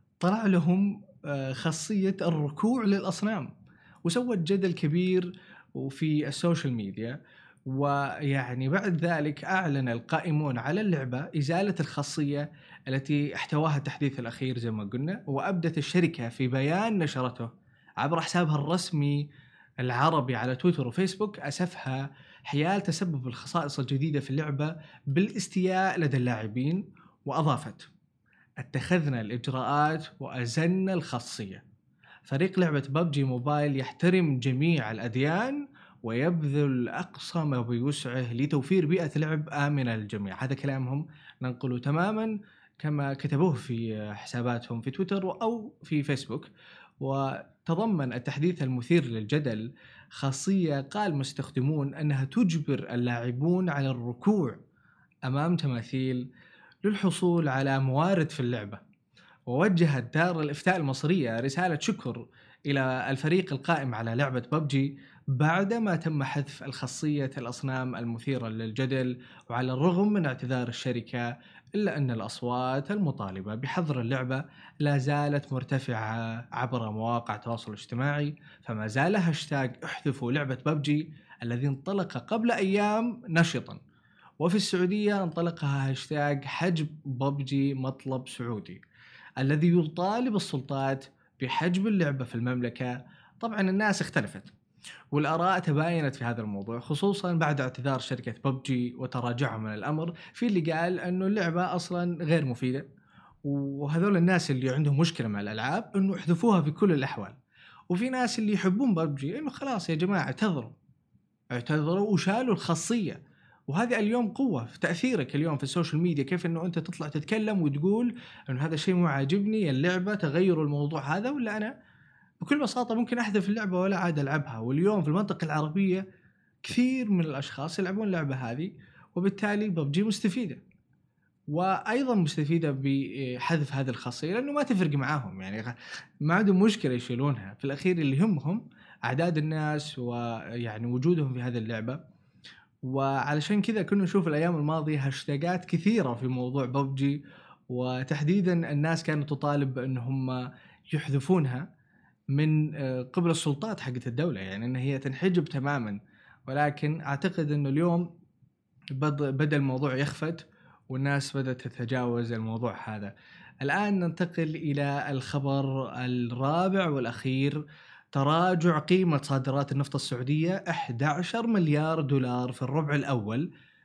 طلع لهم آه، خاصية الركوع للأصنام. وسوت جدل كبير وفي السوشيال ميديا. ويعني بعد ذلك أعلن القائمون على اللعبة إزالة الخاصية التي احتواها التحديث الأخير زي ما قلنا وأبدت الشركة في بيان نشرته عبر حسابها الرسمي العربي على تويتر وفيسبوك أسفها حيال تسبب الخصائص الجديدة في اللعبة بالاستياء لدى اللاعبين وأضافت اتخذنا الإجراءات وأزلنا الخاصية. فريق لعبة ببجي موبايل يحترم جميع الأديان ويبذل أقصى ما بوسعه لتوفير بيئة لعب آمنة للجميع. هذا كلامهم ننقله تماما كما كتبوه في حساباتهم في تويتر أو في فيسبوك. وتضمن التحديث المثير للجدل خاصية قال مستخدمون أنها تجبر اللاعبون على الركوع أمام تماثيل للحصول على موارد في اللعبة. ووجهت دار الإفتاء المصرية رسالة شكر إلى الفريق القائم على لعبة ببجي بعدما تم حذف الخاصية الأصنام المثيرة للجدل وعلى الرغم من اعتذار الشركة إلا أن الأصوات المطالبة بحظر اللعبة لا زالت مرتفعة عبر مواقع التواصل الاجتماعي فما زال هاشتاج احذفوا لعبة ببجي الذي انطلق قبل أيام نشطا. وفي السعودية انطلقها هاشتاج حجب ببجي مطلب سعودي الذي يطالب السلطات بحجب اللعبة في المملكة. طبعا الناس اختلفت. والآراء تباينت في هذا الموضوع خصوصا بعد اعتذار شركة ببجي وتراجعهم من الأمر في اللي قال أنه اللعبة أصلا غير مفيدة. وهذول الناس اللي عندهم مشكلة مع الألعاب أنه احذفوها في كل الأحوال. وفي ناس اللي يحبون ببجي أنه خلاص يا جماعة اعتذروا. اعتذروا وشالوا الخاصية. وهذه اليوم قوة في تأثيرك اليوم في السوشيال ميديا كيف إنه أنت تطلع تتكلم وتقول إنه هذا الشيء مو عاجبني اللعبة تغيروا الموضوع هذا ولا أنا بكل بساطة ممكن أحذف اللعبة ولا عاد ألعبها. واليوم في المنطقة العربية كثير من الأشخاص يلعبون اللعبة هذه وبالتالي ببجي مستفيدة. وأيضا مستفيدة بحذف هذه الخاصية لأنه ما تفرق معاهم. يعني ما عندهم مشكلة يشيلونها. في الأخير اللي يهمهم أعداد الناس ويعني وجودهم في هذه اللعبة. وعلشان كذا كنا نشوف الأيام الماضية هاشتاجات كثيرة في موضوع ببجي وتحديدا الناس كانت تطالب بان هم يحذفونها. من آه، قبل السلطات حقت الدولة يعني إن هي تنحجب تماما. ولكن أعتقد إنه اليوم بدأ الموضوع يخفت والناس بدأت تتجاوز الموضوع هذا. الآن ننتقل إلى الخبر الرابع والأخير. تراجع قيمة صادرات النفط السعودية 11 مليار دولار في الربع الأول.